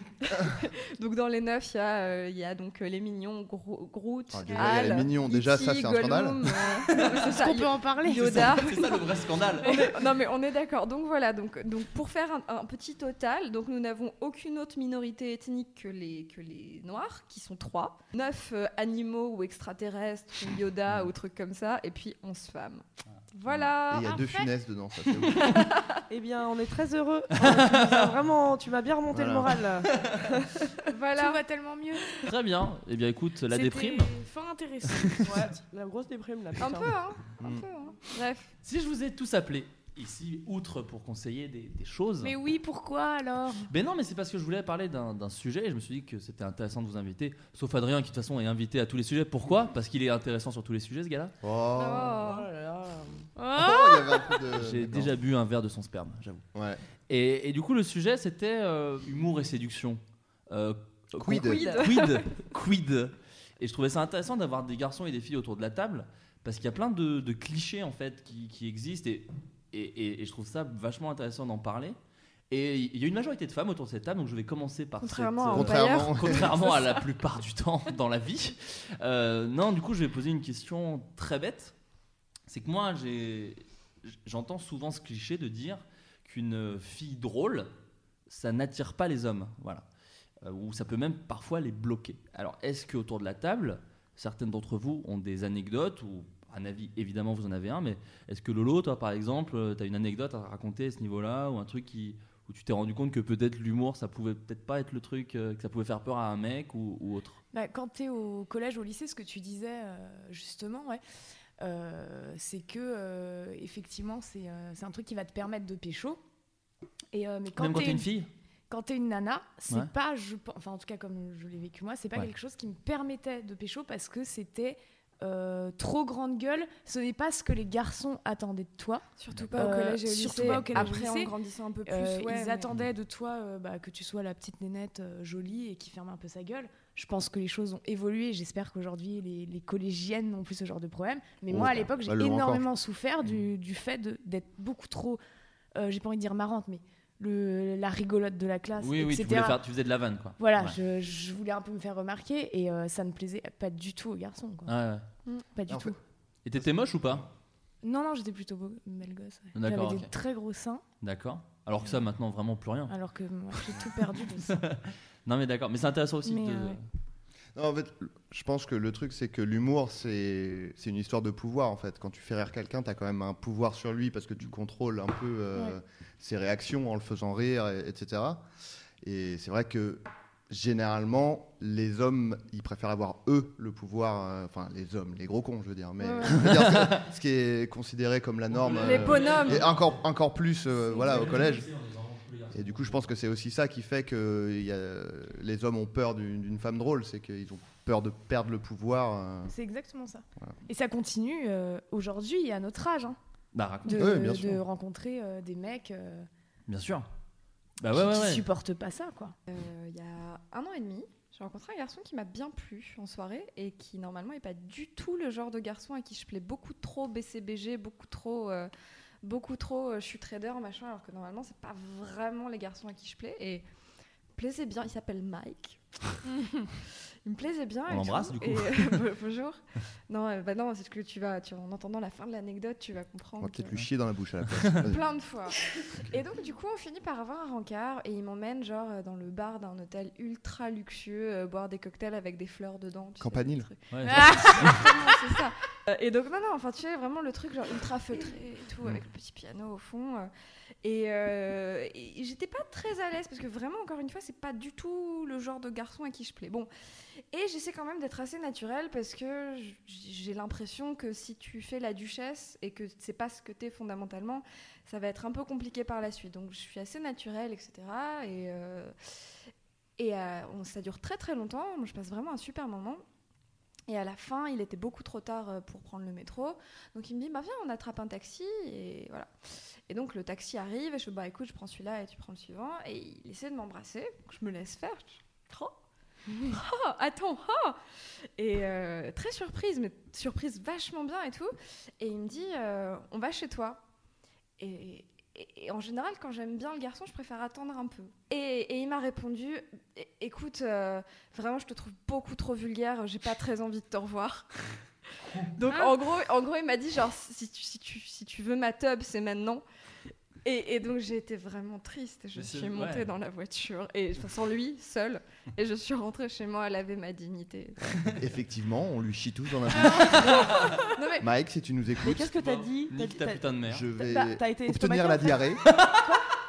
donc dans les 9, il y a, euh, il y a donc euh, les mignons, Gro- Groot, Ah, déjà, il y a les mignons. Déjà, ça, c'est un scandale. Gollum, euh, non, mais c'est ça, Est-ce qu'on peut en parler Yoda. C'est ça le vrai scandale. On est- non mais on est d'accord. Donc voilà, donc, donc pour faire un, un petit total, donc nous n'avons aucune autre minorité ethnique que les, que les noirs, qui sont trois. Neuf euh, animaux ou extraterrestres, ou Yoda ou trucs comme ça, et puis 11 femmes. Et Voilà. il y a en deux fait- funestes dedans. Ça, c'est. Eh bien, on est très heureux. Oh, tu as vraiment, tu m'as bien remonté le moral. là. Voilà. Tout va tellement mieux. Très bien. Eh bien écoute, la déprime. fort intéressant. Ouais, la grosse déprime là. Un peu, hein. Un Mm. peu, hein. Bref. Si je vous ai tous appelés ici, outre pour conseiller des, des choses. Mais oui, pourquoi alors? Ben non, mais c'est parce que je voulais parler d'un d'un sujet et je me suis dit que c'était intéressant de vous inviter. Sauf Adrien qui de toute façon est invité à tous les sujets. Pourquoi? Parce qu'il est intéressant sur tous les sujets ce gars-là. Oh. Oh de. J'ai déjà bu un verre de son sperme, j'avoue. Ouais. Et, et du coup, le sujet c'était euh, humour et séduction. Euh, Quid. Quid. Quid. Quid. Et je trouvais ça intéressant d'avoir des garçons et des filles autour de la table parce qu'il y a plein de, de clichés en fait qui, qui existent et, et, et- et je trouve ça vachement intéressant d'en parler. Et il y a une majorité de femmes autour de cette table, donc je vais commencer par Contrairement cette, à euh, Contrairement. contrairement à la plupart du temps dans la vie. Euh, non, du coup, je vais poser une question très bête. C'est que moi, j'ai, j'entends souvent ce cliché de dire qu'une fille drôle, ça n'attire pas les hommes. Voilà. Euh, ou ça peut même parfois les bloquer. Alors, est-ce qu'autour de la table, certaines d'entre vous ont des anecdotes ou un avis, évidemment, vous en avez un, mais est-ce que Lolo, toi, par exemple, tu as une anecdote à raconter à ce niveau-là ou un truc où tu t'es rendu compte que peut-être l'humour, ça pouvait peut-être pas être le truc, euh, que ça pouvait faire peur à un mec ou, autre? Bah, quand tu es au collège, au lycée, ce que tu disais euh, justement, ouais, euh, c'est que euh, effectivement, c'est euh, c'est un truc qui va te permettre de pécho. Et, euh, mais quand Même quand t'es une fille quand t'es une nana, c'est Ouais. pas, je, enfin en tout cas comme je l'ai vécu moi, c'est pas Ouais. quelque chose qui me permettait de pécho parce que c'était euh, trop grande gueule. Ce n'est pas ce que les garçons attendaient de toi. Surtout pas au collège et au surtout lycée. pas au collège et au Après, en grandissant un peu plus, Euh, ouais, ils mais- attendaient de toi euh, bah, que tu sois la petite nénette euh, jolie et qui ferme un peu sa gueule. Je pense que les choses ont évolué. J'espère qu'aujourd'hui les, les collégiennes n'ont plus ce genre de problème. Mais Oh, moi à l'époque j'ai énormément souffert du, du fait d'être beaucoup trop, euh, j'ai pas envie de dire marrante, mais le, la rigolote de la classe, Oui, oui, tu, etc. voulais faire, tu faisais de la vanne, quoi. Voilà, Ouais. je, je voulais un peu me faire remarquer et euh, ça ne plaisait pas du tout aux garçons. Quoi. Ouais, ouais. Pas du En tout. fait- Et t'étais moche ou pas? Non, non, j'étais plutôt beau, belle gosse. ouais. J'avais des très gros seins, D'accord. Alors que ça, maintenant, vraiment plus rien. alors que moi, j'ai tout perdu de ça. Non, mais d'accord. Mais c'est intéressant aussi Mais, de. euh, ouais. Non, en fait, je pense que le truc, c'est que l'humour, c'est c'est une histoire de pouvoir, en fait. Quand tu fais rire quelqu'un, tu as quand même un pouvoir sur lui parce que tu contrôles un peu euh, Ouais. ses réactions en le faisant rire, et- etc. Et c'est vrai que généralement, les hommes, ils préfèrent avoir eux le pouvoir, euh, enfin les hommes, les gros cons, je veux dire, mais Ouais, ouais. je veux dire, ce qui est considéré comme la norme. Les euh, bonhommes. et encore, encore plus euh, voilà, au collège. Et du coup, je pense que c'est aussi ça qui fait que il y a- les hommes ont peur d'une femme drôle, c'est qu'ils ont peur de perdre le pouvoir. euh. C'est exactement ça. Voilà. Et ça continue euh, aujourd'hui à notre âge, hein, Bah, de, Ouais, bien de sûr. rencontrer euh, des mecs euh, Bien sûr. Bah qui, ouais, ouais, qui ouais. supportent pas ça, quoi. Euh, Il y a un an et demi, j'ai rencontré un garçon qui m'a bien plu en soirée et qui normalement n'est pas du tout le genre de garçon à qui je plais beaucoup trop BCBG, beaucoup trop, euh, beaucoup trop euh, je suis trader machin, alors que normalement c'est pas vraiment les garçons à qui je plais et plaisait bien. Il s'appelle Mike. il me plaisait bien. On et l'embrasse, du coup. et, euh, bonjour. Non, euh, bah non, c'est que tu vas, tu, en entendant la fin de l'anecdote, tu vas On comprendre. va peut-être que- lui chier dans la bouche à la place. Plein de fois. Et donc, du coup, on finit par avoir un rencard et il m'emmène, genre, euh, dans le bar d'un hôtel ultra luxueux, euh, boire des cocktails avec des fleurs dedans. tu Campanile. Ouais, c'est ça. Et donc, non, non, enfin, tu sais, vraiment le truc, genre, ultra feutré et tout, Mm. avec le petit piano au fond. euh. et et, et j'étais pas très à l'aise parce que vraiment, encore une fois, c'est pas du tout le genre de garçon à qui je plais. Bon. Et j'essaie quand même d'être assez naturelle parce que j'ai l'impression que si tu fais la duchesse et que c'est pas ce que t'es fondamentalement, ça va être un peu compliqué par la suite. Donc je suis assez naturelle, etc. Et, euh, euh, ça dure très très longtemps. Je passe vraiment un super moment. Et à la fin, il était beaucoup trop tard euh, pour prendre le métro. Donc il me dit, bah viens, on attrape un taxi. Et voilà. Et donc le taxi arrive et je fais, bah écoute, je prends celui-là et tu prends le suivant. Et il essaie de m'embrasser. Je me laisse faire. Dis, Oh, attends, oh Et euh, très surprise, mais surprise vachement bien et tout. Et il me dit, euh, on va chez toi. Et, et- et en général, quand j'aime bien le garçon, je préfère attendre un peu. Et, et il m'a répondu, écoute, euh, vraiment, je te trouve beaucoup trop vulgaire, j'ai pas très envie de te revoir. Donc Ah. en gros, en gros, il m'a dit genre si tu, si tu, si tu veux ma tub, c'est maintenant. Et, et donc j'ai été vraiment triste. Je Mais suis montée ouais. dans la voiture et enfin, sans lui, seule. Et je suis rentrée chez moi à laver ma dignité. Effectivement, on lui chie tous dans la bouche. Non mais Mike, si tu nous Mais écoutes, qu'est-ce que t'as dit? T'as Nique dit- ta t'as- putain de mère. je vais T'as- t'as été obtenir la diarrhée.